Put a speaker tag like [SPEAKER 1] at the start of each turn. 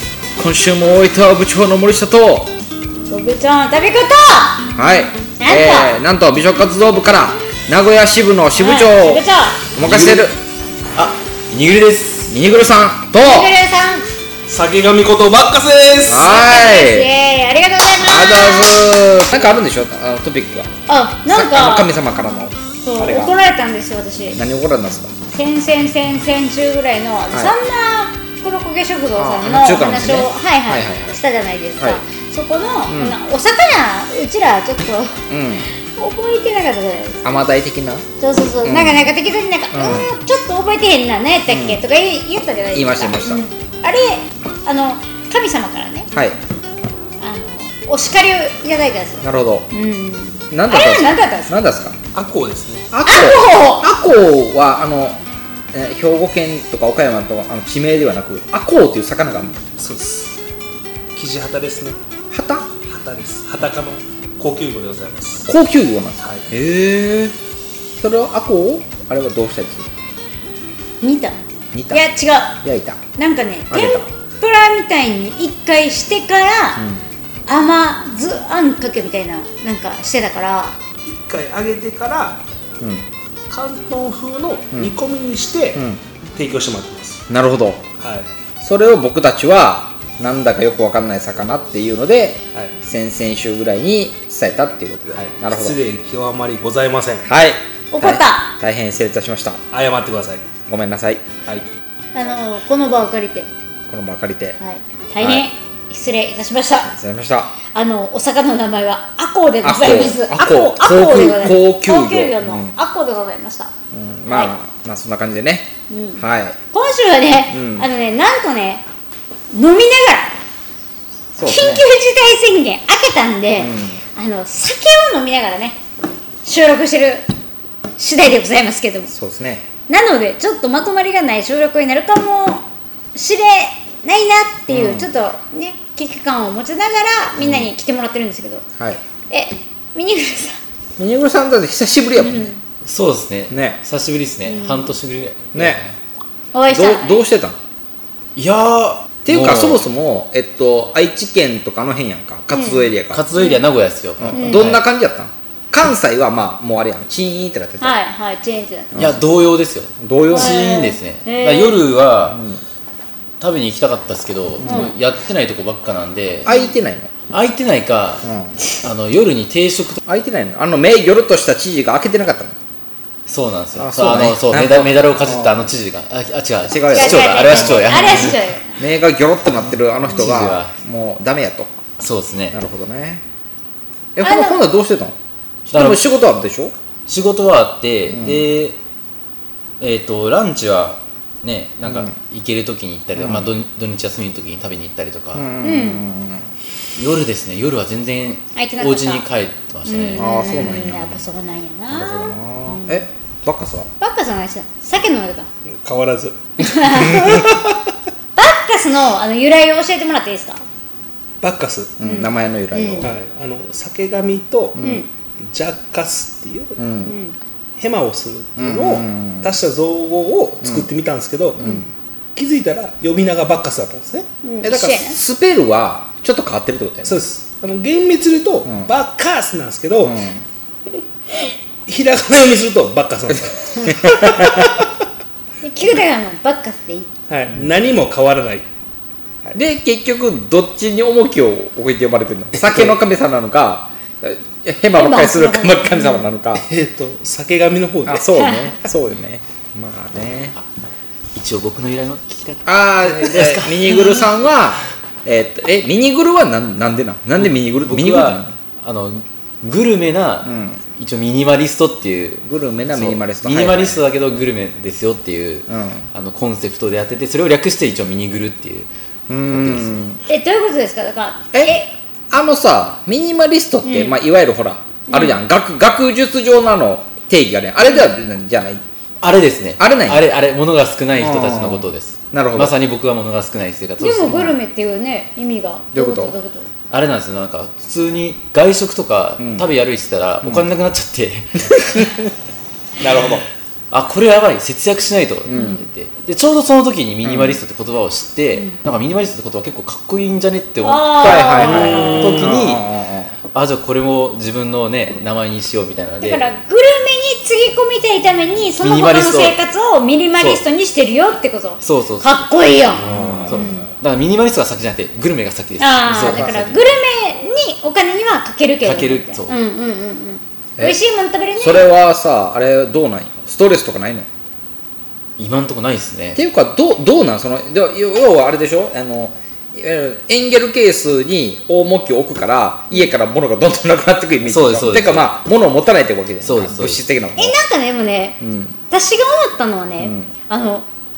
[SPEAKER 1] 今週も大分部長の森下と
[SPEAKER 2] ご部長の食べ方
[SPEAKER 1] はい
[SPEAKER 2] なんと
[SPEAKER 1] えーなんと美食活動部から名古屋支部の支部長
[SPEAKER 2] はい
[SPEAKER 1] を
[SPEAKER 2] 部長
[SPEAKER 1] お任せしてる
[SPEAKER 3] あ、にぎりです。
[SPEAKER 1] ミニグルさんと
[SPEAKER 2] めぐ
[SPEAKER 1] は
[SPEAKER 2] るさん
[SPEAKER 3] 酒神ことバッカスで
[SPEAKER 1] い
[SPEAKER 2] イ
[SPEAKER 3] す。
[SPEAKER 2] エーイありがとうございます
[SPEAKER 1] ありがとうございますなんかあるんでしょあのトピックが
[SPEAKER 2] あなん
[SPEAKER 1] さあの神
[SPEAKER 2] か
[SPEAKER 1] 様からの
[SPEAKER 2] そう
[SPEAKER 3] あれが
[SPEAKER 2] 怒られたんですよ私
[SPEAKER 1] 何をご覧になったんですか
[SPEAKER 2] 先々先々中ぐらいの、
[SPEAKER 1] い
[SPEAKER 2] そんな黒焦げ食堂さんの
[SPEAKER 1] あ
[SPEAKER 2] お
[SPEAKER 1] 中華のです
[SPEAKER 2] 話
[SPEAKER 1] ね
[SPEAKER 2] を、はいはい
[SPEAKER 1] はいはいはい
[SPEAKER 2] したじゃないですか、
[SPEAKER 1] はい
[SPEAKER 2] そこの、
[SPEAKER 1] ん
[SPEAKER 2] あのお魚うちらちょっと
[SPEAKER 1] うん
[SPEAKER 2] 覚えてなかったじゃないですか
[SPEAKER 1] 甘鯛的な
[SPEAKER 2] そうそうそう、
[SPEAKER 1] うん
[SPEAKER 2] なんかなんか適当になんか、
[SPEAKER 1] う
[SPEAKER 2] うーん、ちょっと覚えてへんな何やったっけ、
[SPEAKER 1] うん
[SPEAKER 2] とか言い言ったじゃないです
[SPEAKER 1] 言
[SPEAKER 2] か
[SPEAKER 1] いました言いました
[SPEAKER 2] うんあれあの神様からね
[SPEAKER 1] はい
[SPEAKER 2] あのお叱りをいただいたんですよ
[SPEAKER 1] なるほど
[SPEAKER 2] うん
[SPEAKER 1] 何だったんですか
[SPEAKER 2] あれは何だったんですか
[SPEAKER 1] 何だったんですか
[SPEAKER 3] アッコウですね。
[SPEAKER 1] ア
[SPEAKER 2] コ
[SPEAKER 1] アコウはあのえー兵庫県とか岡山とかあの地名ではなくアコウという魚がある
[SPEAKER 3] そうです。キジハタですね。
[SPEAKER 1] ハタ
[SPEAKER 3] ハタです。ハタ科の高級魚でございます。
[SPEAKER 1] 高級魚なんです
[SPEAKER 3] はい。
[SPEAKER 1] へえそれをアコウをあれはどうしたやつ
[SPEAKER 2] 煮たい
[SPEAKER 1] 煮た
[SPEAKER 2] や違う
[SPEAKER 1] 焼いた、
[SPEAKER 2] なんかね
[SPEAKER 1] 揚げた
[SPEAKER 2] 天ぷらみたいに一回してから、甘酢あんかけみたいななんかしてたから
[SPEAKER 3] 一回揚げてから
[SPEAKER 1] うん
[SPEAKER 3] 関東風の煮込みにして
[SPEAKER 1] うんうん
[SPEAKER 3] 提供してもらってます。
[SPEAKER 1] なるほど
[SPEAKER 3] はい。
[SPEAKER 1] それを僕たちはなんだかよくわかんない魚っていうので
[SPEAKER 3] はい。
[SPEAKER 1] 先々週ぐらいに伝えたっていうことで、
[SPEAKER 3] はい。
[SPEAKER 1] なるほど
[SPEAKER 3] 失礼極まりございません。
[SPEAKER 1] はい
[SPEAKER 2] 怒った
[SPEAKER 1] 大大変失礼いたしました
[SPEAKER 3] 謝ってください。
[SPEAKER 1] ごめんなさい
[SPEAKER 3] はい。
[SPEAKER 2] あのこの場を借りて、
[SPEAKER 1] この場借りてありがと
[SPEAKER 2] はい、大変、
[SPEAKER 1] はい
[SPEAKER 2] 失礼いたしました
[SPEAKER 1] うございました
[SPEAKER 2] あのお魚の名前はアコウでございます
[SPEAKER 1] アコウ
[SPEAKER 2] アコウアコウでございます
[SPEAKER 1] 高級高級魚
[SPEAKER 2] 高級魚の
[SPEAKER 1] うん
[SPEAKER 2] アコウでございました、
[SPEAKER 1] うんまあ、
[SPEAKER 2] は
[SPEAKER 1] まあそんな感じでね、
[SPEAKER 2] うん
[SPEAKER 1] はい
[SPEAKER 2] 今週はね、
[SPEAKER 1] うん
[SPEAKER 2] あのねなんとね飲みながら
[SPEAKER 1] そう
[SPEAKER 2] 緊
[SPEAKER 1] です
[SPEAKER 2] 急事
[SPEAKER 1] ね
[SPEAKER 2] 態宣言開けたんで、あの酒を飲みながらね収録してる次第でございますけども
[SPEAKER 1] そうですね
[SPEAKER 2] なのでちょっとまとまりがない収録になるかもしれないなっていう、
[SPEAKER 1] うん
[SPEAKER 2] ちょっとね危機感を持ちながらみんなに来てもらってるんですけど、
[SPEAKER 1] はい
[SPEAKER 2] えミニグルさん
[SPEAKER 1] ミニグルさんだって久しぶりやもんね、
[SPEAKER 4] そうですね
[SPEAKER 1] ね
[SPEAKER 4] 久しぶりですね、半年ぶりぐらい
[SPEAKER 1] ね
[SPEAKER 2] お会いした
[SPEAKER 1] どうどうしてたのっ
[SPEAKER 4] いやーって
[SPEAKER 1] いうかそもそもえっと愛知県とかの辺やんか活動エリアから、
[SPEAKER 4] 活動エリア名古屋ですよ、
[SPEAKER 1] うんどんな感じやったの、関西はまあもうあれやんチーンってなってた、
[SPEAKER 2] はいはいチェーンってなって
[SPEAKER 4] いや同様ですよ
[SPEAKER 1] 同様
[SPEAKER 4] シーンですね、
[SPEAKER 2] へー
[SPEAKER 4] だから夜は、食べに行きたかったですけど、もうやってないとこばっかなんで、
[SPEAKER 1] 空いてないの、
[SPEAKER 4] 空いてないか、
[SPEAKER 1] うん、
[SPEAKER 4] あの夜に定食と
[SPEAKER 1] 空いてないのあの目ぎょろっとした知事が開けてなかったの
[SPEAKER 4] そうなんですよ
[SPEAKER 1] あそうね
[SPEAKER 4] あのそう
[SPEAKER 1] なん
[SPEAKER 4] メ
[SPEAKER 1] か
[SPEAKER 4] ダメダルをかじったあの知事がああ違う
[SPEAKER 1] 違うよ
[SPEAKER 4] 市長だあれは市長や
[SPEAKER 2] あれは市長や
[SPEAKER 1] 目がぎょろっとなってるあの人
[SPEAKER 4] 知事
[SPEAKER 1] が
[SPEAKER 4] は
[SPEAKER 1] もうダメやと
[SPEAKER 4] そうですね
[SPEAKER 1] なるほどねえ
[SPEAKER 2] あ
[SPEAKER 1] ほ
[SPEAKER 2] の
[SPEAKER 1] なほなどうしてたのでも仕事あったでしょ
[SPEAKER 4] 仕事はあって、でえっ、とランチはねなんか行ける時に行ったりとか、まあ、土土日休みの時に食べに行ったりとか、
[SPEAKER 1] う
[SPEAKER 2] うん、
[SPEAKER 4] 夜ですね夜は全然
[SPEAKER 2] 空いてなか
[SPEAKER 4] お
[SPEAKER 2] った
[SPEAKER 4] 家に帰ってましたね、
[SPEAKER 1] あーそうなんや
[SPEAKER 2] やっぱそうなんや
[SPEAKER 1] なるほど
[SPEAKER 2] な
[SPEAKER 1] な、えバカさ
[SPEAKER 2] バッカスの話だ酒飲んでた
[SPEAKER 3] 変わらず。
[SPEAKER 2] バッカスのあの由来を教えてもらっていいですか
[SPEAKER 3] バッカス。
[SPEAKER 1] うん名前の由来を、
[SPEAKER 3] はい。あの酒神と
[SPEAKER 2] ん
[SPEAKER 3] ジャッカスっていう。
[SPEAKER 1] うん
[SPEAKER 2] うん
[SPEAKER 3] ヘマをするっていうの
[SPEAKER 1] うんうんうんう
[SPEAKER 3] を
[SPEAKER 1] ん
[SPEAKER 3] 足した造語を作ってみたんですけど、気づいたら呼び名がバッカスだったんですね、
[SPEAKER 2] うん
[SPEAKER 1] えだから
[SPEAKER 2] 一緒やな
[SPEAKER 1] スペルはちょっと変わってるってことやね
[SPEAKER 3] そうですあの厳密に言うと、
[SPEAKER 1] うん
[SPEAKER 3] バッカスなんですけど、
[SPEAKER 1] うん
[SPEAKER 3] ひらがな読みするとバッカスなんです
[SPEAKER 2] で聞くだけはもうバッカスでいい
[SPEAKER 3] よ、はい、何も変わらない
[SPEAKER 1] で結局どっちに重きを置いて呼ばれてるの酒の神様なのかえヘマばっかりする
[SPEAKER 2] ヘマ
[SPEAKER 1] 神様なのか
[SPEAKER 3] えっ、と酒神の方で
[SPEAKER 1] あそうねそうよねまあね
[SPEAKER 4] 一応僕の由来も聞きたく
[SPEAKER 1] ああミニグルさんはえっとえミニグルはなんなんでなんなんでミニグルミニ
[SPEAKER 4] 僕
[SPEAKER 1] グルってな
[SPEAKER 4] はあのグルメな、
[SPEAKER 1] ん
[SPEAKER 4] 一応ミニマリストっていう
[SPEAKER 1] のグルメな
[SPEAKER 4] そう
[SPEAKER 1] ミニマリスト
[SPEAKER 4] ミニマリスト
[SPEAKER 1] は
[SPEAKER 4] だけどグルメですよっていう、
[SPEAKER 1] うん
[SPEAKER 4] あのコンセプトでやっててそれを略して一応ミニグルっていう
[SPEAKER 1] いはいうん
[SPEAKER 2] えどういうことですかだから
[SPEAKER 1] えあのさミニマリストって、
[SPEAKER 2] うん
[SPEAKER 1] まあ、いわゆるほらあるじゃん、学学術上のあの定義がねあれではじゃない
[SPEAKER 4] あれですね
[SPEAKER 1] あれなんや
[SPEAKER 4] あれあれ物が少ない人たちのことです
[SPEAKER 1] あーなるほど
[SPEAKER 4] まさに僕は物が少ない生活を
[SPEAKER 2] で
[SPEAKER 4] して
[SPEAKER 2] もグ
[SPEAKER 4] る
[SPEAKER 2] ルメっていうね意味が
[SPEAKER 1] どういうこと
[SPEAKER 2] どういうこと
[SPEAKER 4] あれなんですよなんか普通に外食とか
[SPEAKER 1] ん
[SPEAKER 4] 食べ歩いてたらお金なくなっちゃって、
[SPEAKER 1] なるほど
[SPEAKER 4] あこれやばい節約しないとって言って、でちょうどその時にミニマリストって言葉を知って、なんかミニマリストって言葉結構かっこいいんじゃねって思った
[SPEAKER 1] はい
[SPEAKER 2] あー
[SPEAKER 1] はいはいはい
[SPEAKER 4] 時に
[SPEAKER 3] あ
[SPEAKER 4] あじゃあこれも自分のね名前にしようみたいなので
[SPEAKER 2] だからグルメにつぎ込みたいためにその他の生活をミニマリストにしてるよってこと
[SPEAKER 4] そうそうそう
[SPEAKER 2] かっこいいよ
[SPEAKER 4] そうだからミニマリストが先じゃなくてグルメが先です
[SPEAKER 2] あ
[SPEAKER 4] そう
[SPEAKER 2] あだからグルメにお金にはかけるけど
[SPEAKER 4] かけるそうん
[SPEAKER 2] うんうんうん美味しいもの食べるね
[SPEAKER 1] それはさあれどうなんよストレスとかないのっ
[SPEAKER 4] 今んとこないですね
[SPEAKER 1] ていうかどうどうなんそのでは要はあれでしょあのいわゆるエンゲルケースに大重きを置くから家から物がどんどんなくなってくイメージ
[SPEAKER 4] そうですそうです
[SPEAKER 1] てかまあ物を持たないってわけじゃない
[SPEAKER 4] そうですそう
[SPEAKER 1] 物
[SPEAKER 4] です
[SPEAKER 1] 質的なもの
[SPEAKER 2] えなんかねでもね、
[SPEAKER 1] ん
[SPEAKER 2] 私が思ったのはね、
[SPEAKER 1] ん
[SPEAKER 2] あの